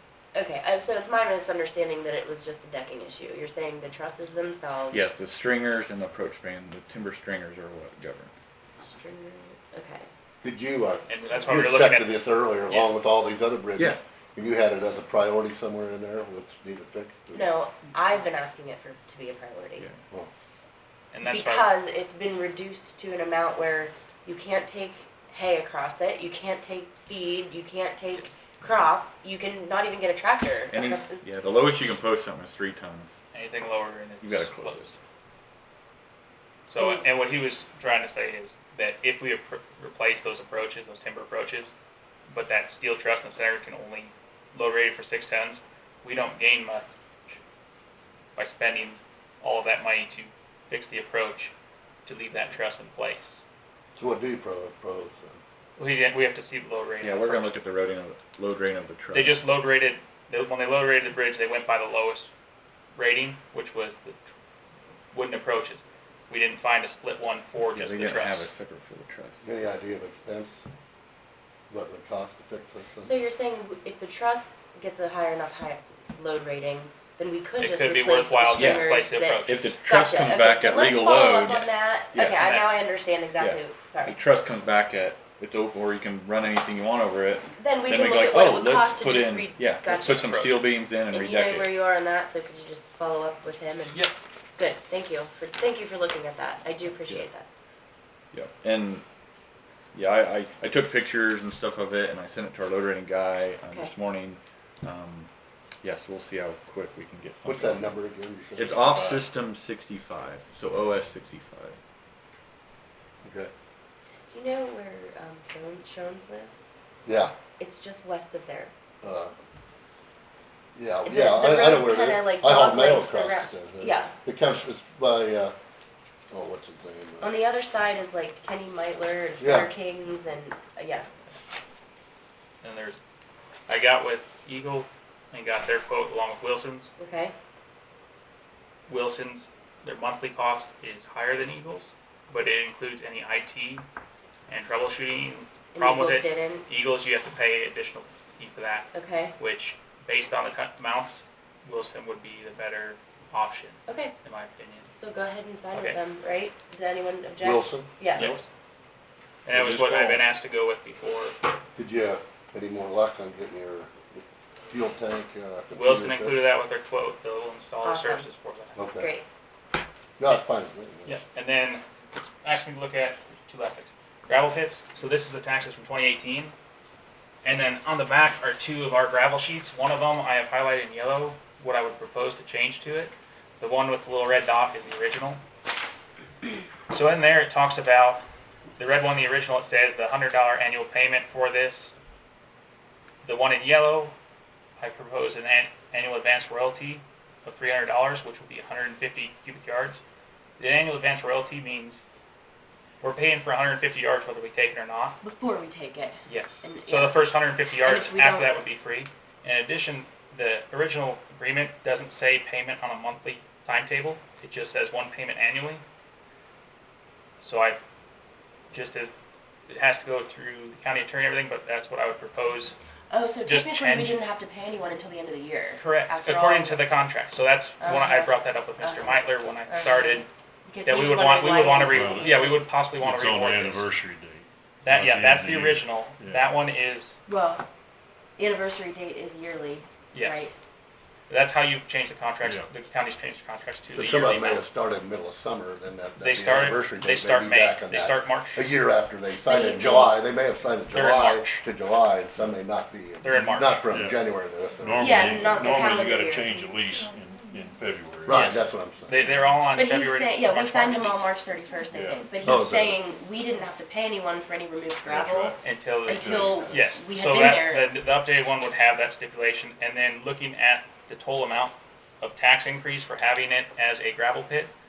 okay, uh, so it's my misunderstanding that it was just a decking issue. You're saying the trusses themselves? Yes, the stringers and the approach span, the timber stringers are what govern. String- Okay. Did you, uh, And that's why you we were looking expected at, this earlier, along with all these other bridges? Yeah. You had it as a priority somewhere in there, which need to fix? No, I've been asking it for, to be a priority. Yeah. and that's why, Because it's been reduced to an amount where you can't take hay across it, you can't take feed, you can't take crop, you can not even get a tractor. Any, across this- yeah, the lowest you can post something is three tons. anything lower and You gotta it's close closed. So, and what he was trying to say is that if we appro- replace those approaches, those timber approaches, but that steel truss in the center can only load rated for six tons, we don't gain much by spending all of that money to fix the approach to leave that truss in place. So what do you pro- propose? then? We, we have to see the load rating. Yeah, we're gonna look first. at the loading of, load rating of the truck. They just load rated, they, when they load rated the bridge, they went by the lowest rating, which was the tr- wooden approaches. We didn't find a split one for Yeah, just they the didn't have a truss. separate for the truss. Any idea of expense? What it would cost to fix this So thing? you're saying if the truss gets a high enough high load rating, then we could It just could be replace the worthwhile to stringers replace the that. approach. If the truss Gotcha, comes okay, back so at let's legal follow load, up on that. Yeah. Okay, I- now I That's- understand exactly, the sorry. truss comes back at, it's open, or you can run anything you want over it. Then we Then can we go look like, at what it oh, would cost let's to put just in, read. yeah, let's gotcha. put some steel beams in and And you know redeck where it. you are on that, so could you just follow up with him and? Yep. Good, thank you, for, thank you for looking at that, I do appreciate that. Yeah, and, yeah, I, I, I took pictures and stuff of it and I sent it to our load rating guy, um, this Okay. morning. Um, yes, we'll see how quick we can get something. What's that number again? You said It's off 55. system sixty-five, so OS sixty-five. Okay, Do you know where, um, Joan- Shones live? yeah, It's just west of there. uh, yeah, The- yeah, the I, I know road where it kinda, is. like, I haul mail doglegs across it around- there, but yeah. It comes, it's by, uh, oh, what's his name? uh, On the other side is like Kenny Meitler and Yeah. Fair Kings and, uh, yeah, And there's, I got with Eagle and got their quote along with Wilson's. okay? Wilson's, their monthly cost is higher than Eagle's, but it includes any IT and troubleshooting. And Eagles Problem with it, didn't, Eagles, you have to pay additional fee for that, okay, which based on the t- amounts, Wilson would be the better option, okay, in my opinion. so go ahead and sign with Okay. them, right? Did anyone object? Wilson, Yeah, Eagles. And that was what I've been asked to go with before. did you have any more luck on getting your fuel tank, uh? computer Wilson set? included that with their quote, they'll install the Awesome. services for that. Okay, great, no, it's fine. with me, Yeah, and then asked me to look at two last things. Gravel pits, so this is the taxes from twenty eighteen. And then on the back are two of our gravel sheets. One of them I have highlighted in yellow, what I would propose to change to it. The one with the little red dot is the original. So in there, it talks about, the red one, the original, it says the hundred dollar annual payment for this. The one in yellow, I propose an an- annual advance royalty of three hundred dollars, which would be hundred and fifty cubic yards. The annual advance royalty means we're paying for 150 yards whether we take it or not. before we take it, Yes. And- So yeah. the first 150 And yards if we after don't- that would be free. In addition, the original agreement doesn't say payment on a monthly timetable. It just says one payment annually. So I just as it has to go through the county attorney and everything, but that's what I would propose. Oh, so Just technically, we change- didn't have to pay anyone until the end of the year? Correct. After According all- to the contract. So that's when I Uh-huh. brought that up with mister Uh-huh. Meitler when I Uh-huh. started. Because That he we was would want, we wondering would why want to he re, was- yeah, we would possibly want It's to on the reorder this. anniversary date. That, Not yeah, the that's end the of the year. original. Yeah. That one is, Well, the anniversary date is yearly, yes. right? That's how you've changed the contracts, Yeah. the county's changed the contracts to So the some of yearly them may have amount. started in the middle of summer, then that, They that'd be anniversary start, date. they they'd start be May, back on they that. start March. A year after they signed They it in usually- July, they may have signed in They're in July March. to July, and some may not be. They're in March. Not from Yeah. January to this. or- Yeah, Normally, not the normally calendar you gotta year. change a lease in, in February. Right, Yes. that's what I'm They, saying. they're all on But he's February. saying, yeah, we March signed him on release March thirty-first, I Yeah. think, but Oh, he's okay. saying we didn't have to pay anyone for any removed gravel Until, the- until yes. we had So been that, there. the, the updated one would have that stipulation, and then looking at the total amount of tax increase for having it as a gravel pit,